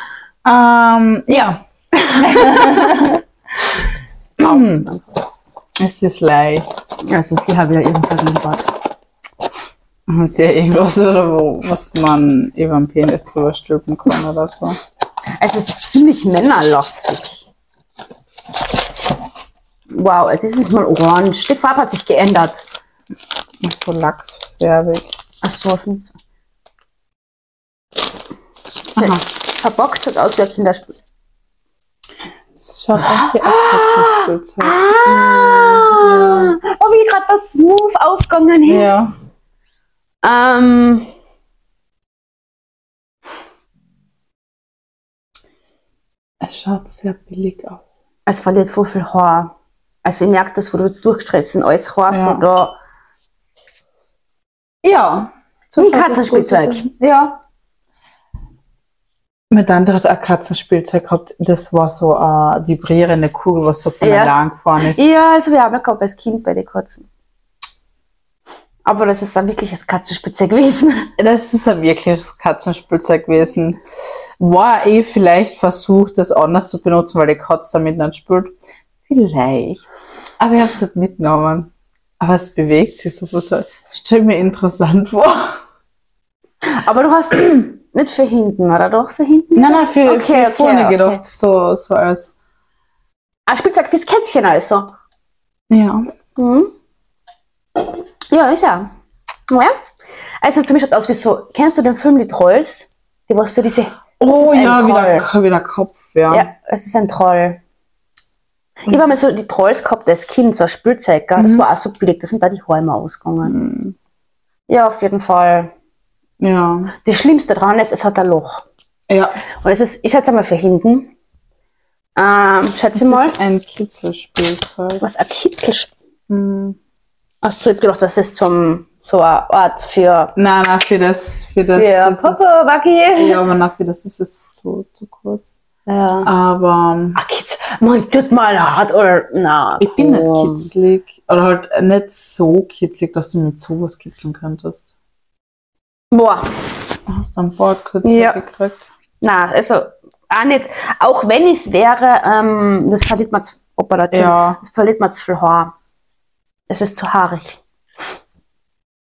Ähm, ja. es ist leicht. Genau. Also, sie haben ja irgendwas im Bad. Es ist ja irgendwas, oder wo, was man über den Penis drüber stülpen kann oder so. Also, es ist ziemlich männerlastig. Wow, jetzt ist es mal orange. Die Farbe hat sich geändert. Ist so lachsfärbig. Ach so, auf jeden Fall. Ver- Verbockt hat aus wie ein Kinderspiel. Es schaut aus wie Abkürzungsspielzeug. Ah, oh, wie gerade das Smooth aufgegangen ist. Ja. Ähm, Es schaut sehr billig aus. es verliert voll viel Haar. Also ich merke das, wo du jetzt durchgeschreit sind, alles Haar Ja. so da. Ja. So Ein schaut das Katzenspielzeug. gut aus. Ja. Mit anderen hat ein Katzenspielzeug gehabt, das war so eine vibrierende Kugel, was so von Ja. allein gefahren ist. Ja, also wir haben gehabt als Kind bei den Katzen. Aber das ist dann wirklich als Katzenspitze gewesen. Das ist ein wirkliches Katzenspielzeug gewesen. War eh vielleicht versucht, das anders zu benutzen, weil die Katze damit nicht spült. Vielleicht. Aber ich habe es nicht mitgenommen. Aber es bewegt sich so. so. Stell mir interessant vor. Aber du hast es nicht für hinten, oder doch für hinten? Nein, nein, für, Okay, für okay, vorne okay. gedacht. So, so als. Ein Spielzeug Ah, fürs Kätzchen also. Ja. Mhm. Ja, ist ja. Ja. Also für mich schaut aus wie so, kennst du den Film Die Trolls? Die was so diese. das Oh ist ein ja, Troll. wieder, wieder Kopf, ja. Ja, es ist ein Troll. Ich habe mal so die Trolls gehabt als Kind, so ein Spielzeug. gell? Das Mhm. war auch so billig, da sind da die Haare immer ausgegangen. Hm, Ja, auf jeden Fall. Ja. Das Schlimmste dran ist, es hat ein Loch. Ja. Und es ist, ich schätze mal für hinten. Ähm, Das schätze ist mal, ein Kitzelspielzeug. was ein Kitzel. Hm. Achso, ich habe gedacht, das ist zum, so ein Ort für, Nein, nein, für das, für das für ist es. Papa, Bucky. Ja, aber dafür, das ist es zu, zu kurz. Ja. Aber Ah, Kitz, man tut mal hart oder na. ich bin nicht komm. kitzlig. Oder halt nicht so kitzlig, dass du mit sowas kitzeln könntest. Boah, Du hast am Bord Kürzel Ja. gekriegt. na, also auch nicht. Auch wenn ich es wäre, ähm, das verliert man zu, Opa, der Typ. Ja. das verliert man zu viel Haar. Es ist zu haarig.